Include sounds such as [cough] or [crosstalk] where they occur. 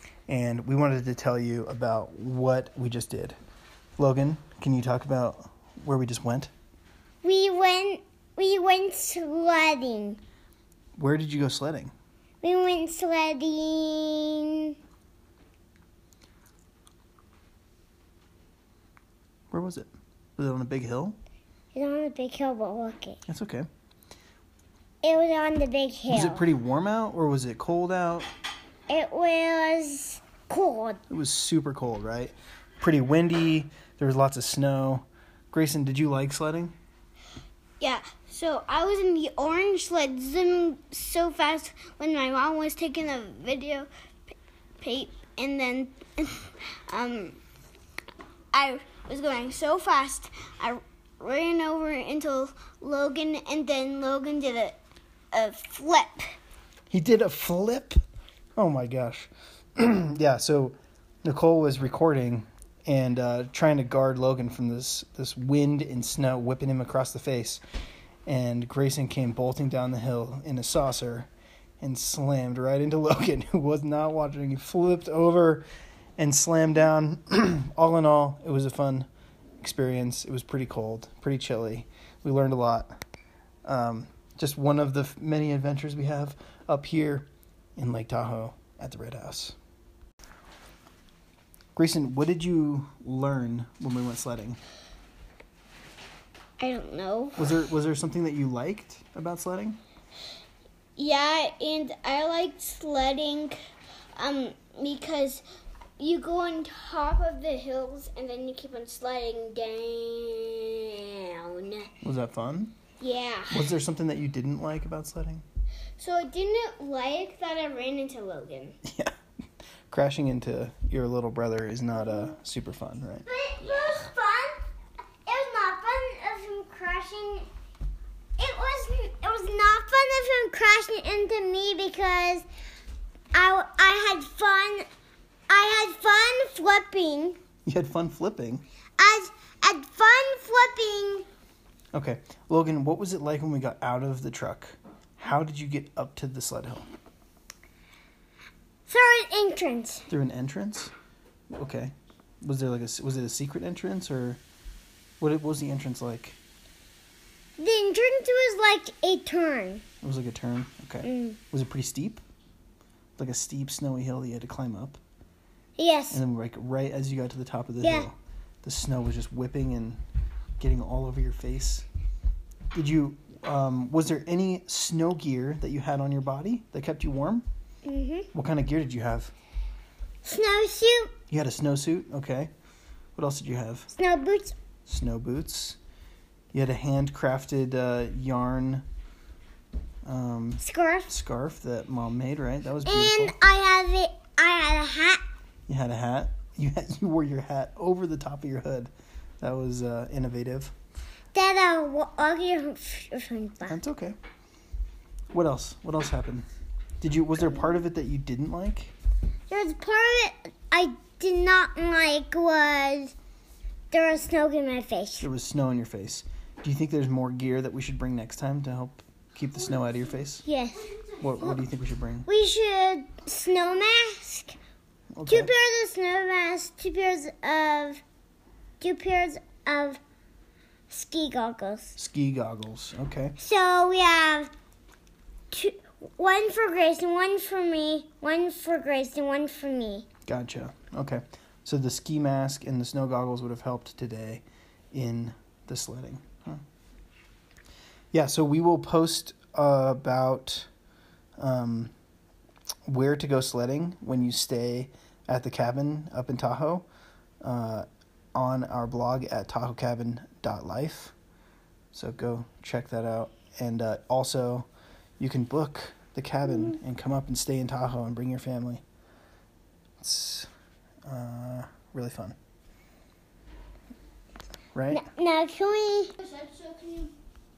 and we wanted to tell you about what we just did. Logan, can you talk about where we just went? We went we went sledding. Where did you go sledding? We went sledding. Where was it? Was it on a big hill? It was on the big hill, but look it. That's okay. It was on the big hill. Was it pretty warm out or was it cold out? It was cold. It was super cold, right? Pretty windy. There was lots of snow. Grayson, did you like sledding? Yeah, so I was in the orange sled zooming so fast when my mom was taking a video p- tape, and then [laughs] um, I was going so fast I ran over into Logan, and then Logan did a, a flip. He did a flip. Oh my gosh. [clears throat] yeah, so Nicole was recording and uh, trying to guard Logan from this this wind and snow whipping him across the face. And Grayson came bolting down the hill in a saucer and slammed right into [laughs] Logan, who was not watching. He flipped over and slammed down. [clears throat] all in all, it was a fun experience. It was pretty cold, pretty chilly. We learned a lot. Um, just one of the f- many adventures we have up here in Lake Tahoe at the Red House. Grayson, what did you learn when we went sledding? I don't know. Was there was there something that you liked about sledding? Yeah, and I liked sledding um, because you go on top of the hills and then you keep on sliding down. Was that fun? Yeah. Was there something that you didn't like about sledding? [laughs] So I didn't like that I ran into Logan. Yeah. Crashing into your little brother is not uh, super fun, right? But it was fun. It was not fun of him crashing. It was it was not fun of him crashing into me because I I had fun. I had fun flipping. You had fun flipping. I had fun flipping. Okay. Logan, what was it like when we got out of the truck? How did you get up to the sled hill? Third entrance. Through an entrance? Okay. Was there like a s- was it a secret entrance or what it- what was the entrance like? The entrance was like a turn. It was like a turn. Okay. Was it pretty steep? Like a steep snowy hill that you had to climb up. Yes. And then like right as you got to the top of the Yeah. hill, the snow was just whipping and getting all over your face. Did you um was there any snow gear that you had on your body that kept you warm? Mhm. What kind of gear did you have? Snowsuit, You had a snowsuit, okay. What else did you have? snow boots. Snow boots. You had a handcrafted uh, yarn um, scarf. scarf that mom made, right? That was beautiful. And I have it. I had a hat. You had a hat. You had, [laughs] you wore your hat over the top of your hood. That was uh, innovative. That I oh, walking from back. That's okay. What else? What else happened? Did you was there part of it that you didn't like? There's part of it I did not like was there was snow in my face. There was snow on your face. Do you think there's more gear that we should bring next time to help keep the snow out of your face? Yes. What what do you think we should bring? We should snow mask. Two Okay. pairs of snow masks. Two pairs of two pairs of ski goggles. Ski goggles. Okay. So we have two. One for Grayson, one for me, one for Grayson, one for me. Gotcha. Okay. So the ski mask and the snow goggles would have helped today in the sledding. Huh. Yeah, so we will post uh, about um, where to go sledding when you stay at the cabin up in Tahoe uh, on our blog at tahocabin.life. So go check that out. And uh, also, you can book the cabin and come up and stay in Tahoe and bring your family. It's uh, really fun. Right? Now, now can we? So can you